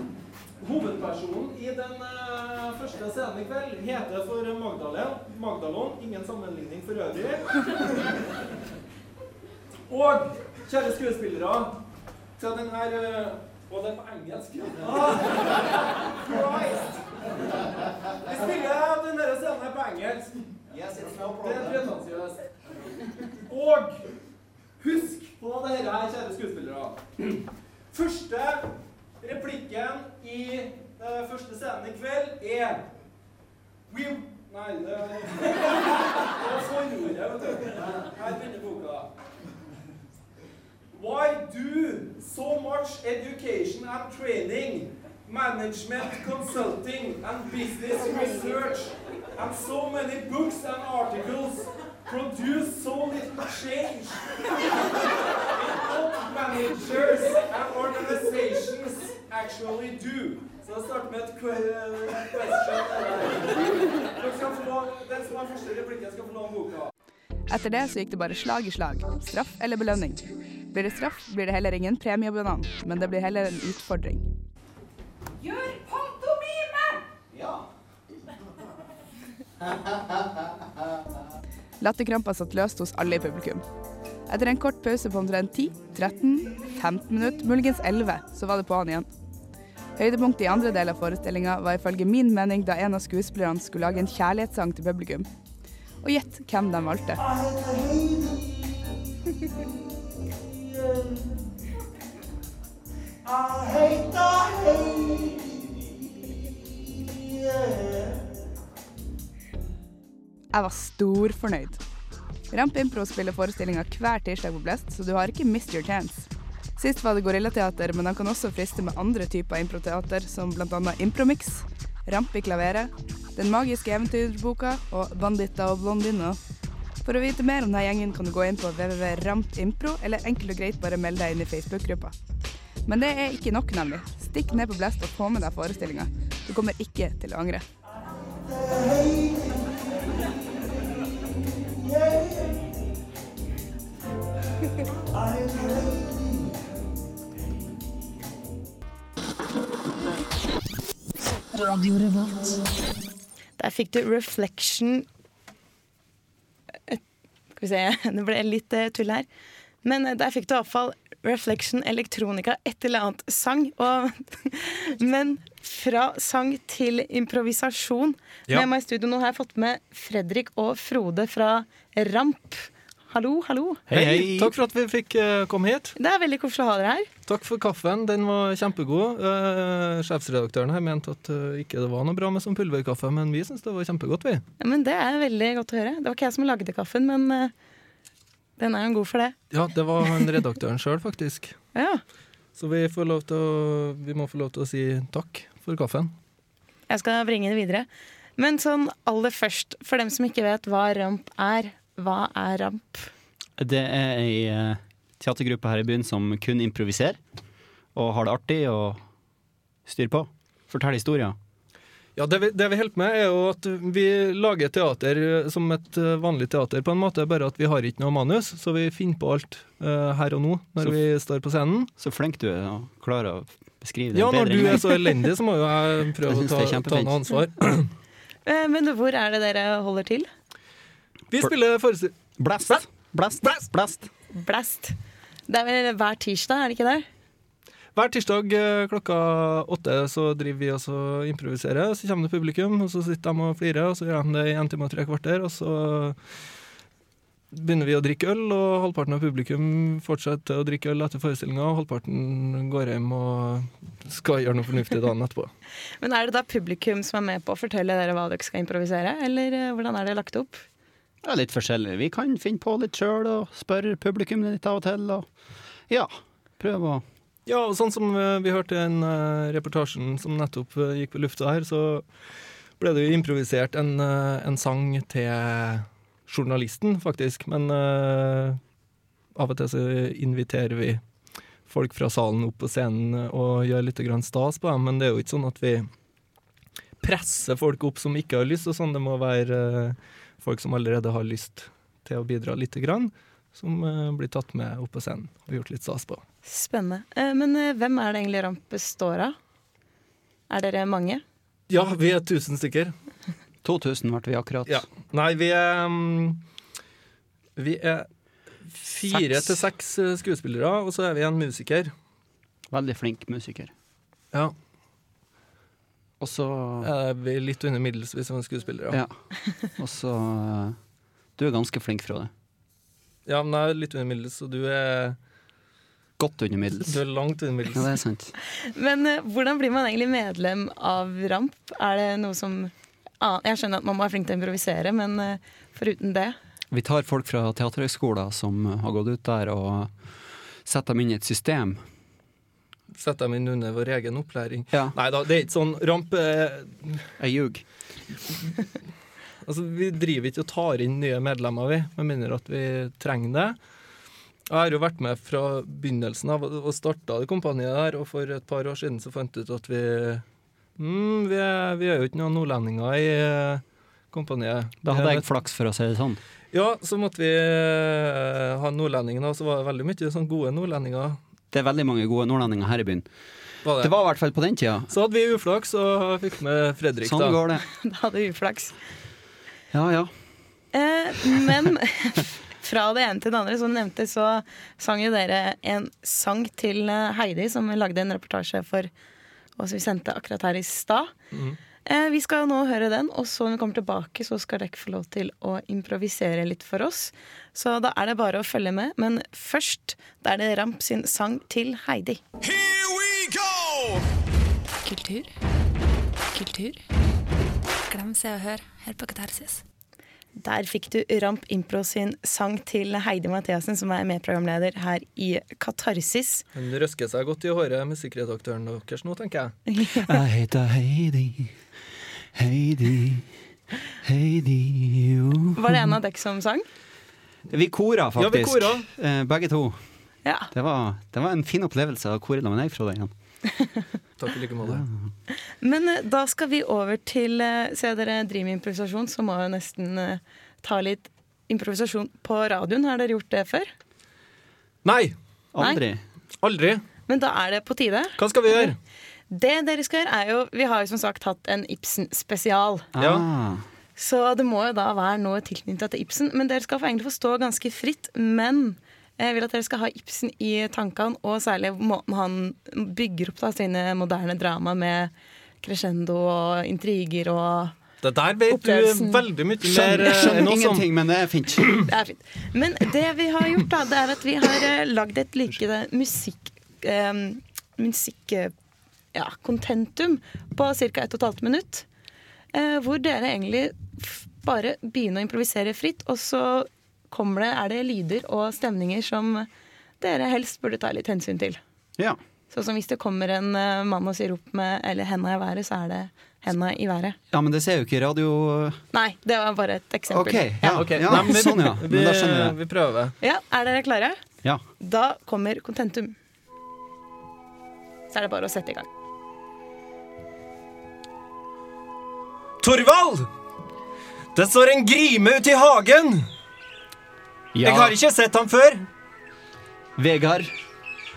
Hovedpersonen i den eh, første scenen i kveld heter for Magdalen. Magdalon. Ingen sammenligning for øvrig. Og kjære skuespillere, til den her eh, Og det er på engelsk. Ah, Christ! Vi spiller denne scenen her på engelsk. Yes, it's no Det er pretensiøst. Og husk på det her, kjære skuespillere. Første replikken i uh, første scenen i kveld er We Nei, det det var forordet, vet du. Her begynner boka. Why do so much education and training, management consulting and business research and so many books and articles produce so little change in what managers and organizations actually do? Så da starter vi et que- question. Den som har første replikken skal få låne boka. Etter det så gikk det bare slag i slag. Straff eller belønning. Blir det straff, blir det heller ingen premiebanan, men det blir heller en utfordring. Gjør pantomime! Ja. Latterkrampa satt løst hos alle i publikum. Etter en kort pause på omtrent 10, 13, 15 minutter, muligens 11, så var det på'n igjen. Høydepunktet i andre del av forestillinga var ifølge min mening da en av skuespillerne skulle lage en kjærlighetssang til publikum. Og gjett hvem de valgte. Jeg heter Heidi. Jeg var storfornøyd. Ramp Impro spiller forestillinga hver tirsdag på Blest, så du har ikke missed your chance. Sist var det gorillateater, men de kan også friste med andre typer improteater, som bl.a. Impromix, Ramp i klaveret, Den magiske eventyrboka og Banditta og blondina. For å vite mer om denne gjengen kan du gå inn på www.rampimpro, eller enkelt og greit bare melde deg inn i Facebook-gruppa. Men det er ikke nok, nemlig. Stikk ned på Blest og få med deg forestillinga. Du kommer ikke til å angre. Der fikk du Reflection Eh, Skal vi se, det ble litt eh, tull her. Men eh, der fikk du iallfall Reflection Elektronika, et eller annet sang. Og, men fra sang til improvisasjon. Ja. Med meg i studio nå har jeg fått med Fredrik og Frode fra Ramp. Hallo, hallo. Hei, hei. Takk for at vi fikk eh, komme hit. Det er veldig koselig å ha dere her. Takk for kaffen, den var kjempegod. Eh, sjefsredaktøren her mente at eh, ikke det var noe bra med sånn pulverkaffe, men vi syns det var kjempegodt, vi. Ja, men Det er veldig godt å høre. Det var ikke jeg som lagde kaffen, men eh, den er jo god for det. Ja, det var han redaktøren sjøl, faktisk. Ja. Så vi, får lov til å, vi må få lov til å si takk for kaffen. Jeg skal bringe det videre. Men sånn aller først, for dem som ikke vet hva ramp er, hva er ramp? Det er ei eh, teatergruppe her i byen som kun improviserer og har det artig og styrer på. Forteller historier. Ja, det vi, det vi holder med, er jo at vi lager teater som et eh, vanlig teater, på en måte, bare at vi har ikke noe manus, så vi finner på alt uh, her og nå når Så- vi står på scenen. Så flink du er å klare å beskrive det Ja, når bedre du når du er så elendig, så må jo jeg prøve Jeg å ta, ta noe ansvar. Eh, Men hvor er det dere holder til? Vi spiller forestil... Blast! Blast! Blast! Blast. Det er vel hver tirsdag, er det ikke det? Hver tirsdag eh, klokka åtte så driver vi og improviserer. Så kommer det publikum, og så sitter de og flirer, og så gjør de det i en time og tre kvarter. Og så begynner vi å drikke øl, og halvparten av publikum fortsetter å drikke øl etter forestillinga, og halvparten går hjem og skal gjøre noe fornuftig dagen etterpå. Men er det da publikum som er med på å fortelle dere hva dere skal improvisere, eller eh, hvordan er det lagt opp? Det er litt forskjellig. Vi kan finne på litt sjøl og spørre publikum litt av og til. Og ja, prøve å Ja, og sånn som eh, vi hørte i den eh, reportasjen som nettopp eh, gikk på lufta her, så ble det jo improvisert en, en sang til journalisten, faktisk. Men uh, av og til så inviterer vi folk fra salen opp på scenen og gjør litt stas på dem, men det er jo ikke sånn at vi presser folk opp som ikke har lyst, og sånn. Det må være uh, folk som allerede har lyst til å bidra lite grann, som eh, blir tatt med opp på scenen og gjort litt stas på. Spennende. Eh, Men eh, hvem er det egentlig ramp består av? Er dere mange? Ja, vi er 1000 stykker. 2000 ble vi akkurat. Ja. Nei, vi er mm, Vi er fire Seks. til seks skuespillere, og så er vi en musiker. Veldig flink musiker. Ja. Og så Er vi litt under middels hvis vi er skuespillere. Ja. Og så Du er ganske flink, Frode. Ja, men jeg er litt under middels, og du er Godt under middels. Du er langt under middels. Ja, det er sant. Men uh, hvordan blir man egentlig medlem av ramp? Er det noe som ah, Jeg skjønner at man må være flink til å improvisere, men uh, foruten det Vi tar folk fra Teaterhøgskolen som har gått ut der og setter dem inn i et system. Setter dem inn under vår egen opplæring. Ja. Nei da, det er ikke sånn ramp eh, Jeg ljug. Altså, vi driver ikke og tar inn nye medlemmer, vi, med mindre at vi trenger det. Jeg har jo vært med fra begynnelsen av og starta det kompaniet der, og for et par år siden så fant jeg ut at vi mm, vi, er, vi er jo ikke noen nordlendinger i eh, kompaniet. Da hadde jeg flaks, for å si det sånn. Ja, så måtte vi eh, ha nordlendinger, og så var det veldig mye sånn gode nordlendinger. Det er veldig mange gode nordlendinger her i byen. Var det? Det var i hvert fall på den tida. Så hadde vi uflaks og fikk med Fredrik, Sånn da. går det. Da hadde vi uflaks. Ja, ja. Eh, men fra det ene til det andre, som du nevnte, så sang jo dere en sang til eh, Heidi, som vi lagde en reportasje for, oss vi sendte akkurat her i stad. Mm. Eh, vi skal nå høre den, og så når vi kommer tilbake, så skal dere få lov til å improvisere litt for oss. Så da er det bare å følge med. Men først, da er det Ramp sin sang til Heidi. Kultur. Kultur. Glem Se og Hør her på Katarsis. Der fikk du Ramp Impro sin sang til Heidi Mathiassen, som er medprogramleder her i Katarsis. Hun røsker seg godt i håret, musikkredaktøren deres nå, tenker jeg. Jeg heter Heidi. Heidi. Heidi, jo. Var det en av dere som sang? Vi kora, Ja, vi faktisk. kora. Eh, begge to. Ja. Det var, det var en fin opplevelse å kore sammen med deg, Frode. Takk i like måte. Men eh, da skal vi over til eh, Siden dere driver med improvisasjon, så må jeg nesten eh, ta litt improvisasjon på radioen. Har dere gjort det før? Nei! Aldri. Aldri. Men da er det på tide. Hva skal vi gjøre? Det dere skal gjøre, er jo Vi har jo som sagt hatt en Ibsen-spesial. Ja. Så det må jo da være noe tilknyttet til Ibsen. Men dere skal egentlig få stå ganske fritt. Men jeg vil at dere skal ha Ibsen i tankene, og særlig måten han bygger opp da sine moderne drama med crescendo og intriger og Det der vet Opplevelsen. du veldig mye mer Skjønner, eh, skjønner enn oss om. ingenting, men det er fint. Det er fint. Men det vi har gjort, da, det er at vi har eh, lagd et like musikk... Eh, musikk ja, contentum på ca. 1 12 minutt. Eh, hvor dere egentlig bare begynner å improvisere fritt, og så kommer det, er det lyder og stemninger som dere helst burde ta litt hensyn til. Ja. Sånn som hvis det kommer en eh, mann og sier opp med eller henda i været, så er det henda i været. ja, men det ser jo ikke radio... Nei, det var bare et eksempel. OK. Ja, okay. ja, nei, men vi- sånn, ja. Vi, Men da skjønner jeg. vi prøver. Ja, Er dere klare? Ja. Da kommer contentum. Så er det bare å sette i gang. Torvald! Det står en grime ute i hagen. Ja. Jeg har ikke sett ham før. Vegard,